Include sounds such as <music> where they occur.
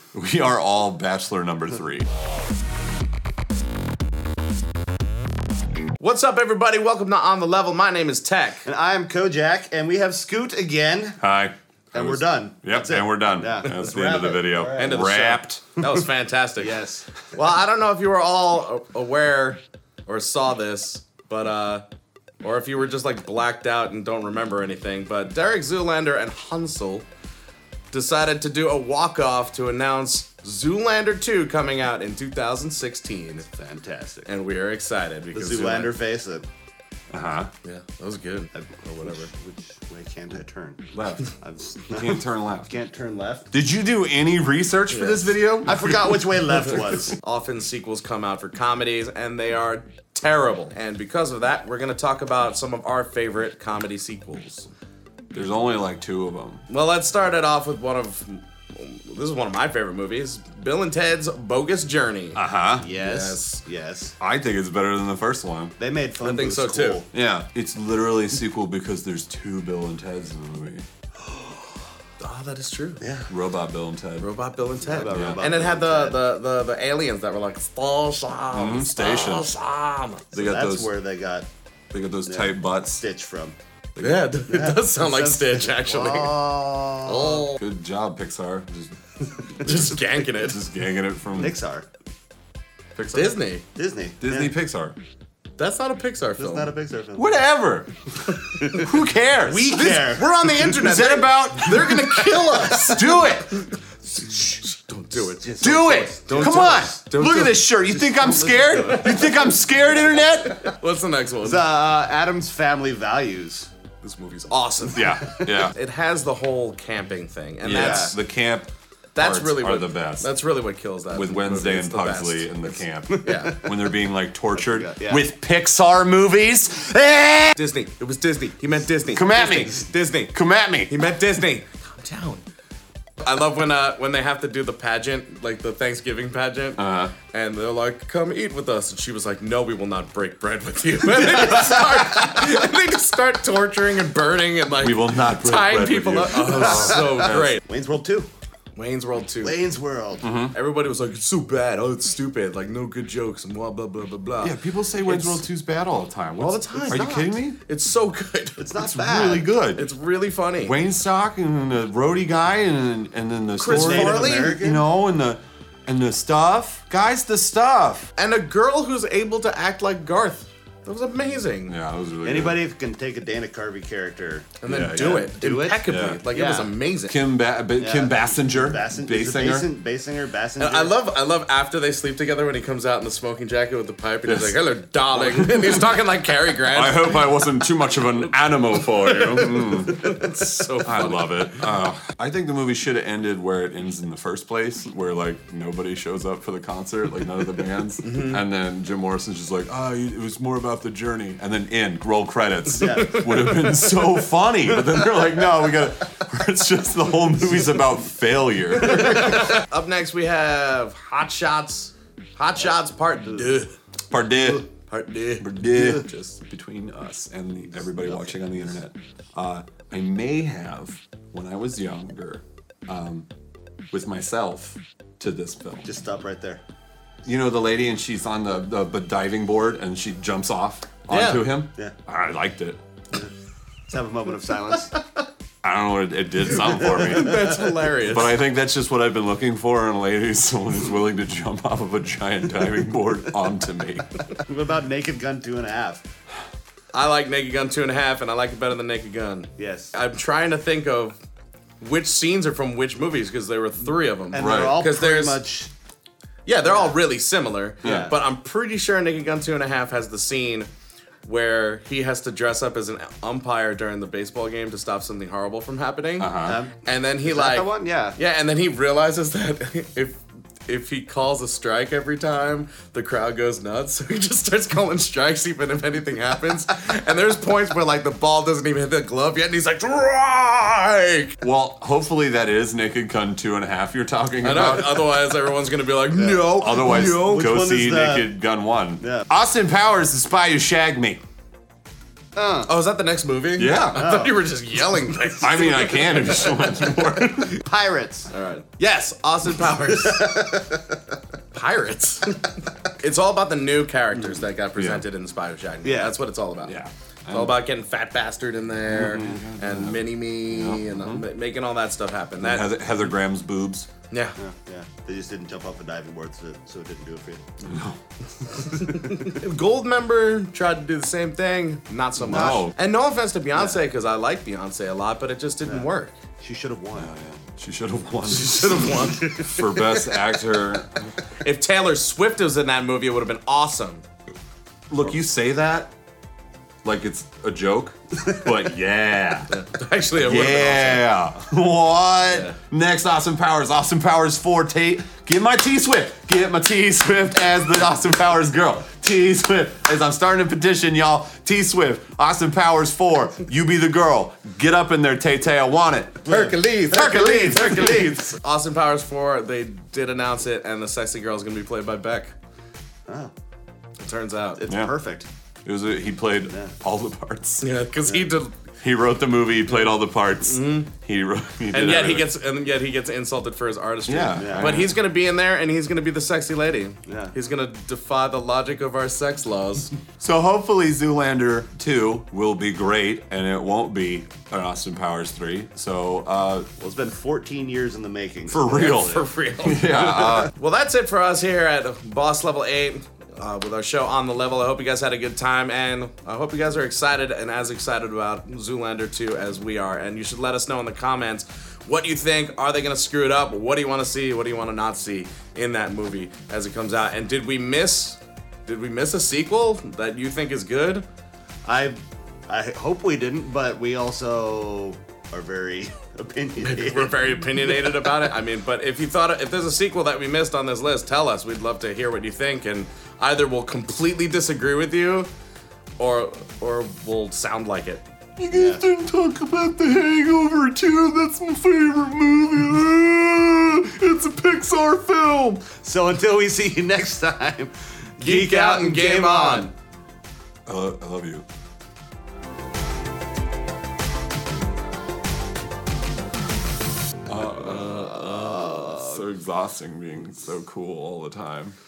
We are all bachelor number three. What's up, everybody? Welcome to On the Level. My name is Tech. And I'm Kojak, and we have Scoot again, Hi. and we're done. Yep, and we're done. Yeah. That's Let's the end of the wrap it. video. All right. End of the show. Wrapped. That was fantastic. Well, I don't know if you were all a- aware or saw this, but uh, or if you were just like blacked out and don't remember anything. But Derek Zoolander and Hansel decided to do a walk off to announce Zoolander 2 coming out in 2016. Fantastic. And we are excited the because Zoolander face. It. uh, Uh-huh. Yeah, that was good. Or whatever. Which way can't I turn? Left. I just Can't turn left. <laughs> can't turn left. Did you do any research for this Yes. video? I forgot which <laughs> way left was. Often sequels come out for comedies and they are terrible. And because of that, we're going to talk about some of our favorite comedy sequels. There's only like two of them. Well, let's start it off with one of this is one of my favorite movies, Bill and Ted's Bogus Journey. Ah. Uh huh. Yes. Yes. I think it's better than the first one. They made I fun. think booths so, too. cool. Yeah, it's literally a sequel because there's two Bill and Ted's in the movie. Oh, that is true. Yeah. Robot Bill and Ted. Robot Bill and Ted. Robot, Yeah. Robot and it Bill had and the, Ted. Mm-hmm, the, the, the aliens that were like, Station. Mhm, station. Station. They got That's those. where they got They got those tight butts. <laughs> Stitch from. Yeah, <laughs> it does sound like Stitch, actually. Oh, Oh. Good job, Pixar. Just, <laughs> just ganking it. just ganging it from Pixar. Pixar. Disney. Disney. Disney Yeah. Pixar. That's not a Pixar That's film. not a Pixar film. Whatever. Who cares? We This- care. We're <laughs> on the internet. Is that about? They're gonna kill <laughs> us. Do it. Don't do it. Do it. Come do on. it. Don't Look do at this shirt. You think I'm scared? You think I'm scared, <laughs> internet? What's the next one? It's, uh, Adam's Family Values. This movie's awesome. Yeah. <laughs> Yeah. It has the whole camping thing, and that's Yes. The camp. that's parts really are what, the best. That's really what kills that. with movie. Wednesday It's and the Pugsley best. in the camp. Yeah. When they're being like tortured Yeah. with Pixar movies. Eh! Disney. It was Disney. He meant Disney. Come at Disney. me. Disney. Come at me. He meant Disney. Calm down. I love when uh when they have to do the pageant, like the Thanksgiving pageant, Uh-huh. and they're like, "Come eat with us," and she was like, "No, we will not break bread with you." <laughs> And they just start, and they just start torturing and burning and like We will not break tying bread with people you. up. Oh, <laughs> so great. Wayne's World 2. Wayne's World Two. Wayne's World. Mm-hmm. Everybody was like, "It's so bad. Oh, it's stupid. Like no good jokes and blah blah blah blah blah." Yeah, people say Wayne's It's- World 2's bad all the time. all the What's- time. Are you It's kidding not. me? It's so good. <laughs> It's not It's bad. really good. It's really funny. Wayne Stock and the roadie guy and and then the Chris story, Native Farley? American? you know, and the and the stuff. Guys, the stuff. and a girl who's able to act like Garth. That was amazing. Yeah, it was really Anybody who can take a Dana Carvey character. And then Yeah, do yeah. it Do it? impeccably. Yeah. Like it was Yeah. amazing. Kim ba- ba- Kim Yeah. Bassinger, Bassin- bass is it singer. Bassin- Bassinger, Bassinger. And I love, I love after they sleep together when he comes out in the smoking jacket with the pipe and he's like, Yes. "Hello, darling," <laughs> and he's talking like Cary I Grant. hope I wasn't too much of an animal for <laughs> you. Mm, It's so I funny. Ah. love it. Oh, I think the movie should have ended where it ends in the first place, where like nobody shows up for the concert, like <laughs> none of the bands, Mm-hmm. and then Jim Morrison's just like, "Oh, you- it was more about the journey," and then end roll credits. Yeah. <laughs> would have been so funny. But then they're like, no, we got. to <laughs> It's just the whole movie's about <laughs> failure. Up next we have Hot Shots. Hot Shots Part Deux. Pardieu. Part Deux. Pardieu. Just between us and the, everybody watching on the internet, uh, I may have when I was younger, um, with myself to this film. Just stop right there. You know the lady, and she's on the the, the diving board, and she jumps off Yeah. onto him. Yeah. I liked it. Let's have a moment of silence. <laughs> I don't know. It, it did something for <laughs> me. That's hilarious. But I think that's just what I've been looking for in a lady, <laughs> someone who's willing to jump off of a giant diving board <laughs> onto me. what about Naked Gun two and a half? I like Naked Gun two and a half, and I like it better than Naked Gun. Yes. I'm trying to think of which scenes are from which movies because there were three of them. and Right. they're all 'Cause pretty there's- much. Yeah, they're all really similar. Yeah. But I'm pretty sure Naked Gun Two and a Half has the scene where he has to dress up as an umpire during the baseball game to stop something horrible from happening. Uh-huh. Um, And then he is like that the one? Yeah. Yeah, and then he realizes that <laughs> if if he calls a strike every time, the crowd goes nuts. <laughs> So he just starts calling strikes even if anything happens. and there's points where like the ball doesn't even hit the glove yet, and he's like, strike! Well, hopefully that is Naked Gun two and a half you're talking I know. about. Otherwise everyone's gonna be like, no. Otherwise, no. Which go one see is that? Naked Gun one. Yeah. Austin Powers, the spy who shagged me. Oh, is that the next movie? Yeah. I thought you were just yelling things. <laughs> I mean, I can if you just want more. Pirates. All right. Yes, Austin <laughs> Powers. Pirates. it's all about the new characters that got presented in Spider Shack. Yeah. that's what it's all about. Yeah. It's all about getting Fat Bastard in there and Mini Me and uh, Mm-hmm. ma- making all that stuff happen. That Heather, Heather Graham's boobs. yeah. Yeah, they just didn't jump off a diving board, so, so it didn't do it for you. Gold member tried to do the same thing, not so much. No. And no offense to Beyonce, because I like Beyonce a lot, but it just didn't work. She should have won. She should have won Should have won. <laughs> for best actor. if Taylor Swift was in that movie, it would have been awesome. <laughs> Look, you say that like it's a joke, but yeah. Actually, it would have been awesome. Yeah. What? Next, Austin Powers. Austin Powers 4 Tate. Get my T Swift. Get my T Swift as the Austin Powers girl. T Swift. As I'm starting a petition, y'all. T Swift. Austin Powers 4. You be the girl. Get up in there, Tay Tay. I want it. Hercules, Hercules. <laughs> Hercules. Austin Powers 4, they did announce it, and the sexy girl is going to be played by Beck. Oh, It turns out. it's Yeah. perfect. It was a, he played all the parts. yeah, because he did, He wrote the movie. He played all the parts. He wrote. <laughs> He did Mm-hmm. and yet he everything. gets, and yet he gets insulted for his artistry. Yeah. Yeah. But he's gonna be in there, and he's gonna be the sexy lady. Yeah. He's gonna defy the logic of our sex laws. So hopefully Zoolander 2 will be great and it won't be an Austin Powers 3. So uh Well, it's been 14 years in the making. for real. For real. <laughs> yeah, uh, Well, that's it for us here at Boss Level 8 uh, with our show On the Level. I hope you guys had a good time, and I hope you guys are excited and as excited about Zoolander 2 as we are. And you should let us know in the comments what you think. Are they going to screw it up? What do you want to see? What do you want to not see in that movie as it comes out? And did we miss. Did we miss a sequel that you think is good? I, I hope we didn't, but we also are very <laughs> opinionated. We're very opinionated about it. I mean, but if you thought if there's a sequel that we missed on this list, tell us. We'd love to hear what you think, and either we'll completely disagree with you, or or we'll sound like it. you guys didn't talk about The Hangover 2. That's my favorite movie. Ah, it's a Pixar film. So until we see you next time, Geek out and game on. I, lo- I love you. Uh, uh, so exhausting being so cool all the time.